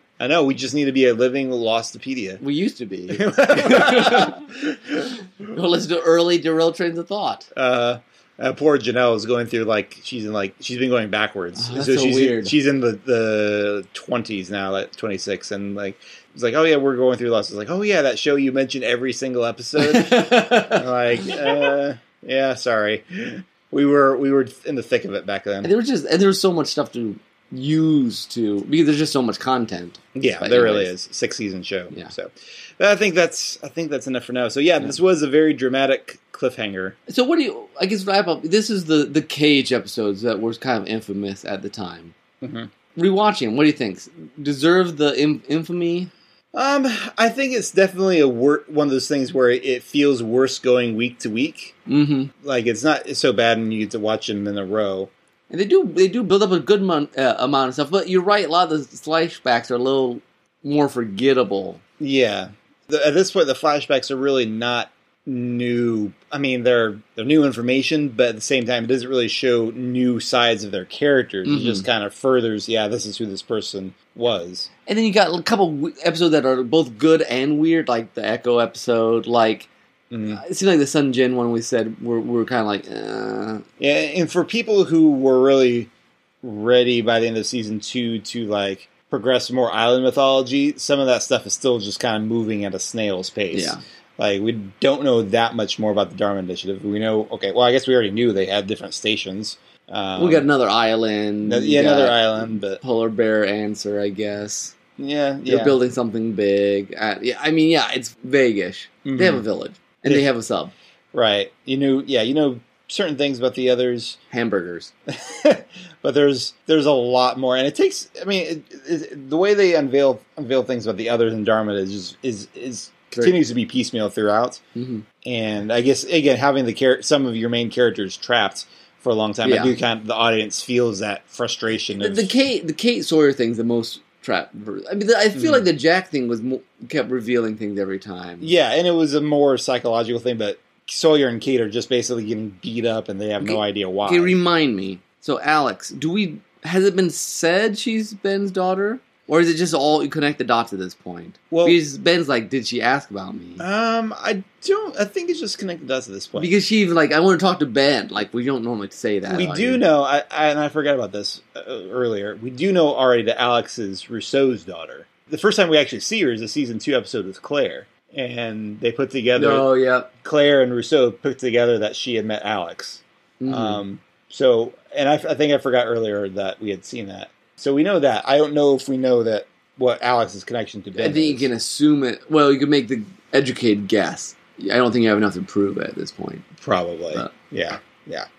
I know. We just need to be a living Lostopedia. We used to be. uh, Well, let's do early derail trains of thought. uh, poor Janelle is going through like she's in like she's been going backwards. Oh, that's so she's weird. she's in the the twenties now, like twenty six, and like it's like oh yeah, we're going through lots. It's like oh yeah, that show you mentioned every single episode. and like uh, yeah, sorry, we were we were in the thick of it back then. there was just and there was so much stuff to use to because there's just so much content. Yeah, But there really anyways. is six season show. Yeah. So, but I think that's I think that's enough for now. So yeah, this was a very dramatic cliffhanger. So what do you? I guess wrap up. This is the the cage episodes that were kind of infamous at the time. Mhm. Rewatching, what do you think? Deserve the Im- infamy? Um, I think it's definitely a wor- one of those things where it feels worse going week to week. Mm-hmm. Like it's not so bad when you get to watch them in a row. And they do they do build up a good mon- uh, amount of stuff, but you're right. A lot of the flashbacks are a little more forgettable. Yeah. The, at this point, the flashbacks are really not new. I mean, they're they're new information, but at the same time, it doesn't really show new sides of their characters. Mhm. It just kind of furthers, yeah, this is who this person was. And then you got a couple w- episodes that are both good and weird, like the Echo episode. Like Mhm. it seemed like the Sun Jin one we said we're we're kind of like, uh, Yeah, and for people who were really ready by the end of season two to like progress more island mythology, some of that stuff is still just kind of moving at a snail's pace. yeah, Like we don't know that much more about the Dharma Initiative. We know okay, well I guess we already knew they had different stations. Um, we got another island, no- we yeah, another got island, but polar bear answer, I guess. yeah, They're yeah. building something big. Uh, yeah, I mean, yeah, it's vaguish. Mhm. They have a village and they Yeah. have a sub, right. You know, yeah, you know certain things about the others. hamburgers. but there's there's a lot more, and it takes. I mean, it, it, the way they unveil unveil things about the others in Dharma is just, is is continues to be piecemeal throughout. hmm And I guess again, having the char- some of your main characters trapped for a long time, Yeah. I do kind of the audience feels that frustration. The, Of, the Kate the Kate Sawyer thing's the most trap. I mean, I feel Mhm. like the Jack thing was mo- kept revealing things every time. yeah, and it was a more psychological thing, but. Sawyer and Kate are just basically getting beat up, and they have Okay. no idea why. Okay, remind me. So, Alex, do we has it been said she's Ben's daughter, or is it just all you connect the dots at this point? well, because Ben's like, did she ask about me? um, I don't. I think it's just connected us at this point. because she even like, I want to talk to Ben. Like, we don't normally say that. we about do you. know, I, I, and I forgot about this uh, earlier. We do know already that Alex is Rousseau's daughter. The first time we actually see her is a season two episode with Claire, and they put together No, Oh, yeah. Claire and Rousseau put together that she had met Alex. Mhm. Um, so, and I, I think I forgot earlier that we had seen that. So we know that. I don't know if we know that what Alex's connection to I Ben. think you is. can assume it. Well, you can make the educated guess. I don't think you have enough to prove it at this point. probably, Uh, yeah.